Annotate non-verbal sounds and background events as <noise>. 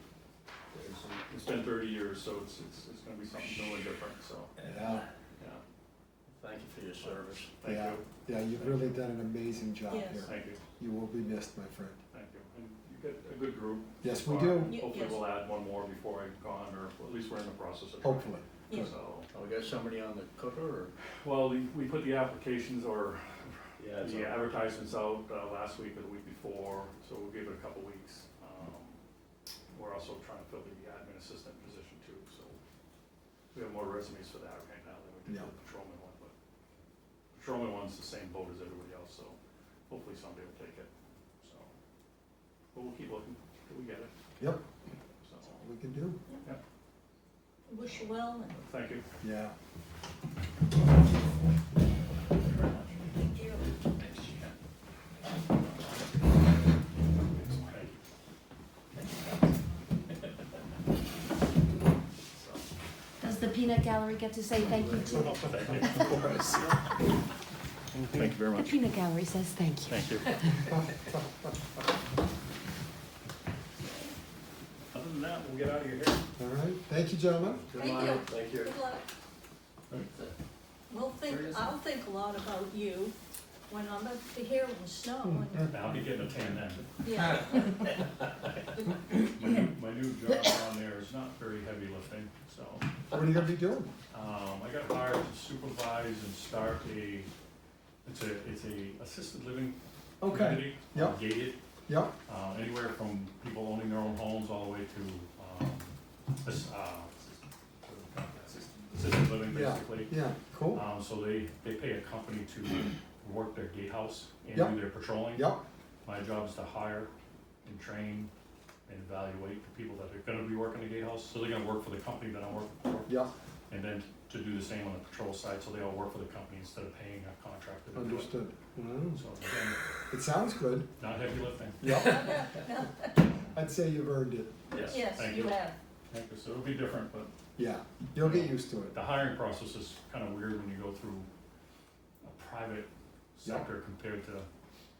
it's been thirty years, so it's, it's, it's gonna be something totally different, so, Yeah, yeah, Thank you for your service. thank Yeah. you, yeah, you've really done an amazing job Yes. here. thank you, You will be missed, my friend. thank you. And you got a good group. Yes, so we far. do. Y- Hopefully yes. we'll add one more before I'm gone, or at least we're in the process of. trying. Hopefully. Yeah. So, Oh, we got somebody on the cooker or? well, we, we put the applications or Yeah. it's the on. advertisements out, uh, last week or the week before, so we'll give it a couple weeks. Um, We're also trying to fill the admin assistant position too, so we have more resumes for that right now than we did for the patrolman one, but patrolman one's the same boat as everybody else, so hopefully somebody will take it, so. But we'll keep looking till we get it, Yep, so, we can do. Wish you well and thank you. Yeah. thank you. Does the peanut gallery get to say thank you too? Thank you very The peanut gallery says thank you. Thank you. Other than that, we'll get out of your hair. All right, thank you, gentlemen. Thank you. Thank you. Good luck. We'll think, I'll think a lot about you when I'm up to here in the snow and, I'll be getting a tan then. yeah. My new, my new job on there is not very heavy lifting, so, What are you gonna be doing? um, I got hired to supervise and start a, it's a, it's a assisted living Okay, community. Yep. Gated, yep, uh, anywhere from people owning their own homes all the way to, um, this, uh, what do we call that? Assist- assisted living Yeah. basically. yeah, cool. Um, so they, they pay a company to <clears throat> work their gatehouse and Yep. do their patrolling. Yep, My job is to hire and train and evaluate the people that are gonna be working the gatehouse, so they're gonna work for the company that I'm working for. yep, And then to do the same on the patrol side, so they all work for the company instead of paying a contractor to do it. understood. Mm, So again, It sounds good. not heavy lifting. Yep, I'd say you've earned it. Yes, Thank you have. Thank you, so it'll be different, but Yeah, you'll get used to it. the hiring process is kinda weird when you go through a private Yeah. sector compared to